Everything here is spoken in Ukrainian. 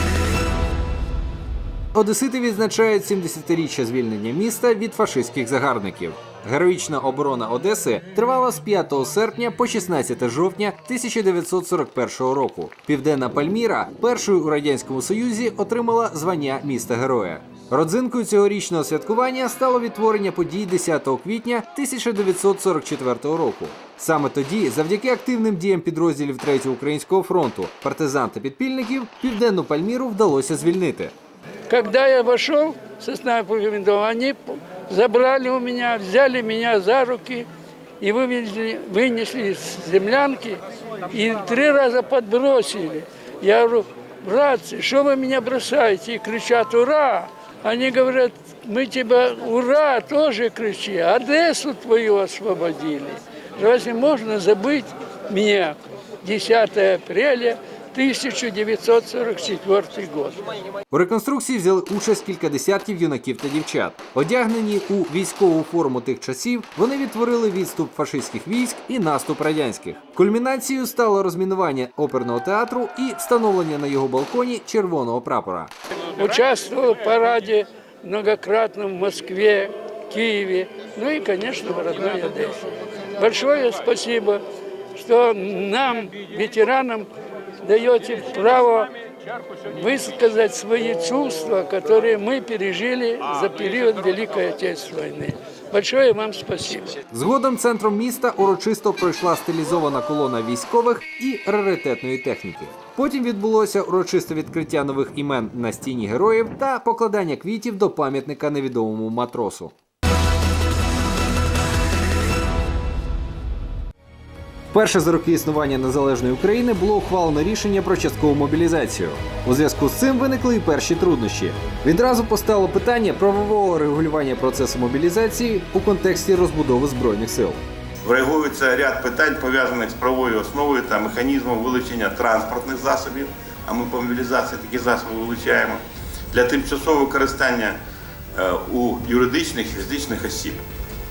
Одесити відзначають 70-річчя звільнення міста від фашистських загарбників. Героїчна оборона Одеси тривала з 5 серпня по 16 жовтня 1941 року. Південна Пальміра першою у радянському союзі отримала звання міста героя. Родзинкою цьогорічного святкування стало відтворення подій 10 квітня 1944 року. Саме тоді, завдяки активним діям підрозділів 3-го українського фронту, партизан та підпільників, південну Пальміру вдалося звільнити. Когда я вошел со снайперами дома, они забрали у меня, взяли меня за руки и вывезли, вынесли из землянки и три раза подбросили. Я говорю, братцы, что вы меня бросаете? И кричат, ура! Они говорят, мы тебя, ура, тоже кричи, Одессу твою освободили. Разве можно забыть меня 10 апреля 1944 год. У реконструкції взяли участь кілька десятків юнаків та дівчат. Одягнені у військову форму тих часів, вони відтворили відступ фашистських військ і наступ радянських. Кульмінацією стало розмінування оперного театру і встановлення на його балконі червоного прапора. Участвовал в параде многократно в Москве, Киеве, ну и, конечно, в родной Одессе. Большое спасибо, что нам, ветеранам, даете право высказать свои чувства, которые мы пережили за период Великой Отечественной войны. Большое вам спасибо. Згодом центром міста урочисто пройшла стилізована колона військових і раритетної техніки. Потім відбулося урочисте відкриття нових імен на стіні героїв та покладання квітів до пам'ятника невідомому матросу. Перше за роки існування незалежної України було ухвалено рішення про часткову мобілізацію. У зв'язку з цим виникли і перші труднощі. Відразу постало питання правового регулювання процесу мобілізації у контексті розбудови збройних сил. Врегулюється ряд питань, пов'язаних з правовою основою та механізмом вилучення транспортних засобів, а ми по мобілізації такі засоби вилучаємо, для тимчасового використання е, у юридичних і фізичних осіб.